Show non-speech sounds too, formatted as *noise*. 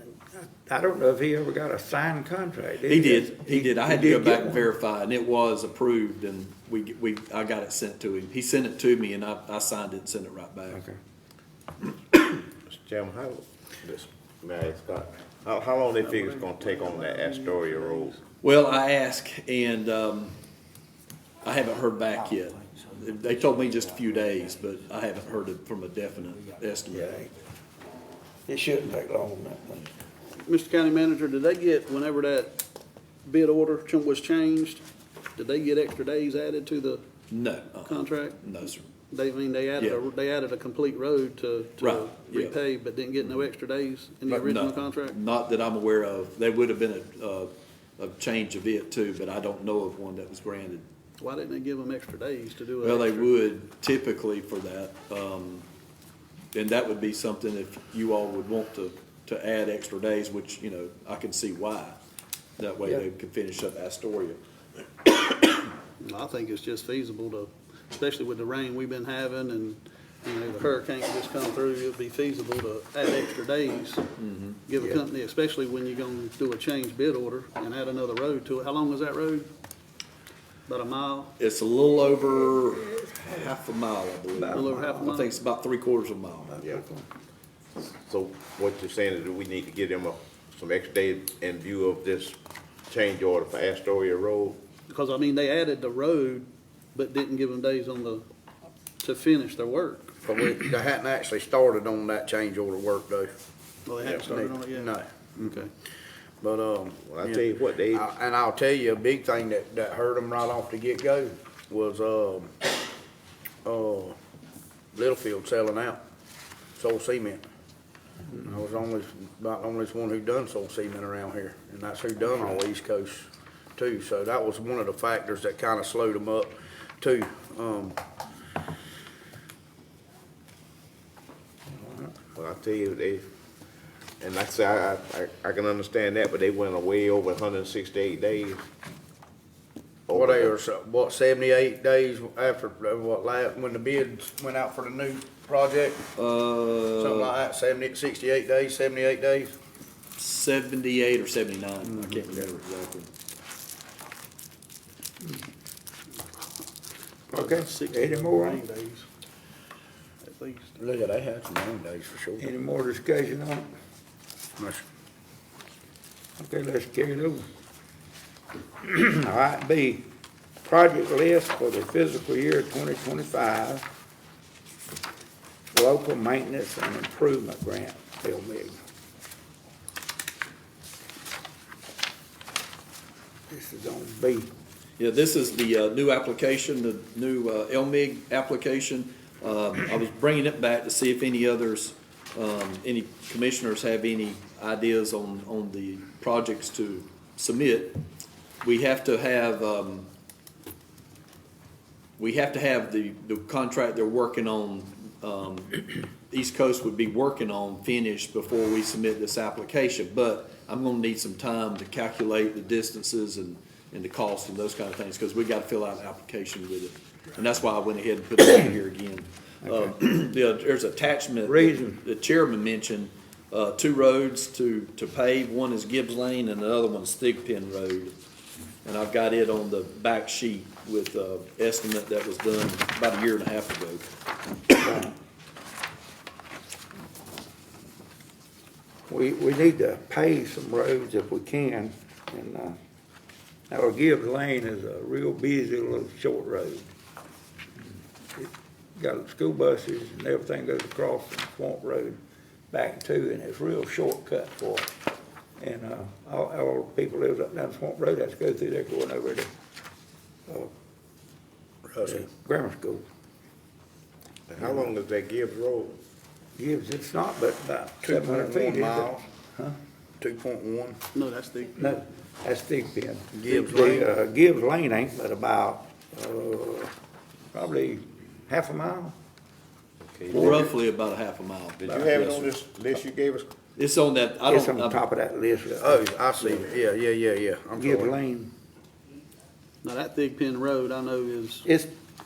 I don't know if he ever got a signed contract. He did, he did. I had to he go did back get and one. verify, and it was approved, and we, we, I got it sent to him. He sent it to me, and I, I signed it and sent it right back. Okay. *coughs* Mr. Chairman, how, this, may I ask, uh, how, how long they figure it's gonna take on that Astoria Road? Well, I asked, and, um, I haven't heard back yet. They told me just a few days, but I haven't heard it from a definite estimate. It shouldn't take long, that one. Mr. County Manager, did they get, whenever that bid order ch- was changed, did they get extra days added to the No, uh-uh. contract? no, sir. They, I mean, they added, Yeah. a they added a complete road to, Right, to yeah. repave, but didn't get no extra days in the But original no, contract? Not that I'm aware of. There would have been a, a, a change of it too, but I don't know of one that was granted. Why didn't they give them extra days to do it? Well, they would typically for that, um, and that would be something if you all would want to, to add extra days, which, you know, I can see why. That way they could finish up Astoria. I think it's just feasible to, especially with the rain we've been having and, you know, the hurricane just come through, it'd be feasible to add extra days. Give a company, especially when you're gonna do a change bid order and add another road to it. How long was that road? About a mile? It's a little over half a mile, I believe. A little over half a I mile? think it's about three quarters of a mile. Yeah. So what you're saying is that we need to give them a, some extra day in view of this change order for Astoria Road? Because, I mean, they added the road, but didn't give them days on the, to finish their work. But we, they hadn't actually started on that change order work though. Well, they Mm-hmm. haven't started on it yet? No, Okay. but, um. Well, I tell you what, they- I- And I'll tell you, a big thing that, that hurt them right off the get-go was, um, uh, Littlefield selling out, Soul Cement. I was only, about the only one who done Soul Cement around here, and that's who done all East Coast too. So that was one of the factors that kinda slowed them up too. Um, Well, I tell you, they, and like I say, I, I, I can understand that, but they went away over hundred and sixty-eight days. What Over they the- were, so- what, seventy-eight days after, uh, what, last, when the bids went out for the new project? Something Uh, like that, seventy, sixty-eight days, seventy-eight days? seventy-eight or seventy-nine, I can't remember exactly. Okay, Six any more, rain days, At least. Look at, they had some long days for sure. any more discussion on it? Okay, let's carry it over. *clears throat* All right, B, project list for the fiscal year twenty twenty-five, local maintenance and improvement grant, Bill Mig. This is on B. Yeah, this is the uh, new application, the new uh, LMIG application. Um, I was bringing it back to see if any others, um, any commissioners have any ideas on, on the projects to submit. We have to have, um, we have to have the, the contract they're working on, um, East Coast would be working on finished before we submit this application. But I'm gonna need some time to calculate the distances and, and the cost and those kind of things, because we gotta fill out an application with it. And that's why I went ahead and put it in here again. Uh, *clears throat* the- there's attachment. Reason. The chairman mentioned, uh, two roads to, to pave. One is Gibbs Lane and the other one's Thigpen Road. And I've got it on the back sheet with, uh, estimate that was done about a year and a half ago. We, we need to pave some roads if we can, and, uh, our Gibbs Lane is a real busy little short road. It Got school buses and everything goes across from Swamp Road back too, and it's real shortcut for us. And, uh, all, all the people lives up down Swamp Road, has to go through there going over to, uh, grammar school. And How long is that Gibbs Road? Gibbs, it's not but about Two seven hundred point feet, is one it? miles. Two point one. No, that's the, No, that's Thigpen. Pen. Gibbs The, Lane? uh, Gibbs Lane ain't but about, uh, probably half a mile. Roughly about a half a mile. Did you have it on this list you gave us? It's on that, I It's on the don't, I- top of that list. Oh, I see, yeah, yeah, yeah, yeah, I'm Gibbs sorry. Lane, now that Thigpen Road, I know is it's